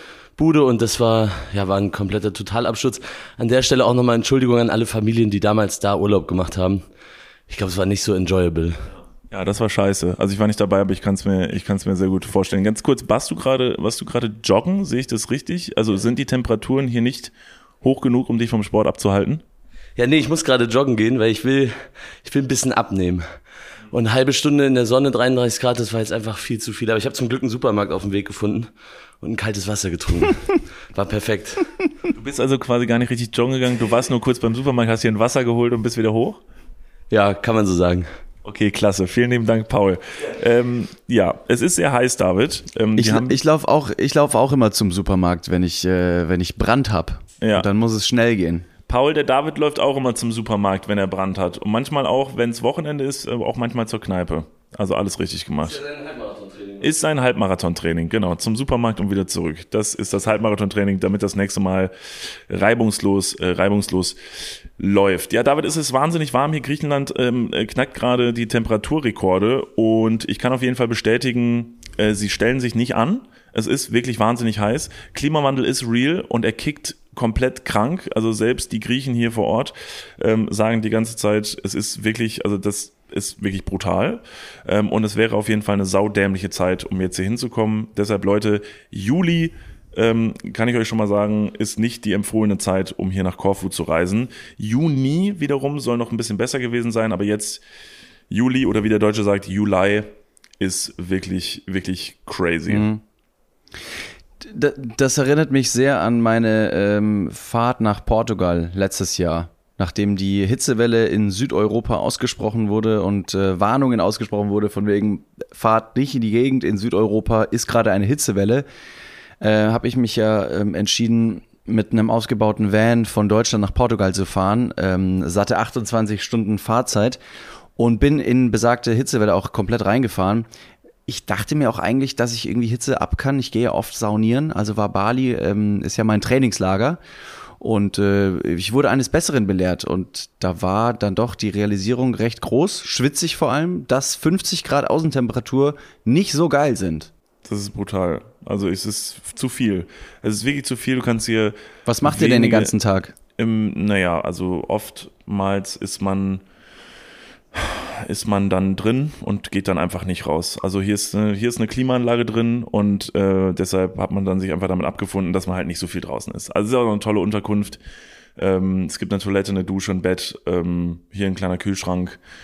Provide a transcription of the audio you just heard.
Bude und das war ja war ein kompletter Totalabsturz. An der Stelle auch nochmal Entschuldigung an alle Familien, die damals da Urlaub gemacht haben ich glaube, es war nicht so enjoyable. Ja, das war scheiße. Also ich war nicht dabei, aber ich kann es mir, ich kann es mir sehr gut vorstellen. Ganz kurz, warst du gerade, warst du gerade joggen? Sehe ich das richtig? Also sind die Temperaturen hier nicht hoch genug, um dich vom Sport abzuhalten? Ja, nee, ich muss gerade joggen gehen, weil ich will, ich will ein bisschen abnehmen. Und eine halbe Stunde in der Sonne, 33 Grad, das war jetzt einfach viel zu viel. Aber ich habe zum Glück einen Supermarkt auf dem Weg gefunden und ein kaltes Wasser getrunken. War perfekt. Du bist also quasi gar nicht richtig joggen gegangen. Du warst nur kurz beim Supermarkt, hast dir ein Wasser geholt und bist wieder hoch? Ja, kann man so sagen. Okay, klasse. Vielen lieben Dank, Paul. Ähm, ja, es ist sehr heiß, David. Ähm, ich ich laufe auch, lauf auch immer zum Supermarkt, wenn ich, äh, wenn ich Brand habe. Ja. Und dann muss es schnell gehen. Paul, der David läuft auch immer zum Supermarkt, wenn er Brand hat. Und manchmal auch, wenn es Wochenende ist, äh, auch manchmal zur Kneipe. Also alles richtig gemacht. Ist ja. Ist sein Halbmarathon-Training, genau. Zum Supermarkt und wieder zurück. Das ist das Halbmarathon-Training, damit das nächste Mal reibungslos, äh, reibungslos läuft. Ja, David, ist es wahnsinnig warm hier. Griechenland ähm, äh, knackt gerade die Temperaturrekorde und ich kann auf jeden Fall bestätigen, äh, sie stellen sich nicht an. Es ist wirklich wahnsinnig heiß. Klimawandel ist real und er kickt komplett krank. Also selbst die Griechen hier vor Ort ähm, sagen die ganze Zeit, es ist wirklich, also das ist wirklich brutal. Ähm, und es wäre auf jeden Fall eine saudämliche Zeit, um jetzt hier hinzukommen. Deshalb, Leute, Juli ähm, kann ich euch schon mal sagen, ist nicht die empfohlene Zeit, um hier nach Korfu zu reisen. Juni wiederum soll noch ein bisschen besser gewesen sein, aber jetzt Juli oder wie der Deutsche sagt, Juli ist wirklich, wirklich crazy. Mhm. Das erinnert mich sehr an meine ähm, Fahrt nach Portugal letztes Jahr nachdem die Hitzewelle in Südeuropa ausgesprochen wurde und äh, Warnungen ausgesprochen wurde von wegen Fahrt nicht in die Gegend in Südeuropa ist gerade eine Hitzewelle, äh, habe ich mich ja ähm, entschieden, mit einem ausgebauten Van von Deutschland nach Portugal zu fahren, ähm, satte 28 Stunden Fahrzeit und bin in besagte Hitzewelle auch komplett reingefahren. Ich dachte mir auch eigentlich, dass ich irgendwie Hitze ab kann. Ich gehe oft saunieren, also war Bali, ähm, ist ja mein Trainingslager. Und äh, ich wurde eines Besseren belehrt. Und da war dann doch die Realisierung recht groß, schwitzig vor allem, dass 50 Grad Außentemperatur nicht so geil sind. Das ist brutal. Also es ist zu viel. Es ist wirklich zu viel. Du kannst hier. Was macht ihr denn den ganzen Tag? Im, naja, also oftmals ist man ist man dann drin und geht dann einfach nicht raus. Also hier ist eine, hier ist eine Klimaanlage drin und äh, deshalb hat man dann sich einfach damit abgefunden, dass man halt nicht so viel draußen ist. Also es ist auch eine tolle Unterkunft. Ähm, es gibt eine Toilette, eine Dusche, ein Bett, ähm, hier ein kleiner Kühlschrank.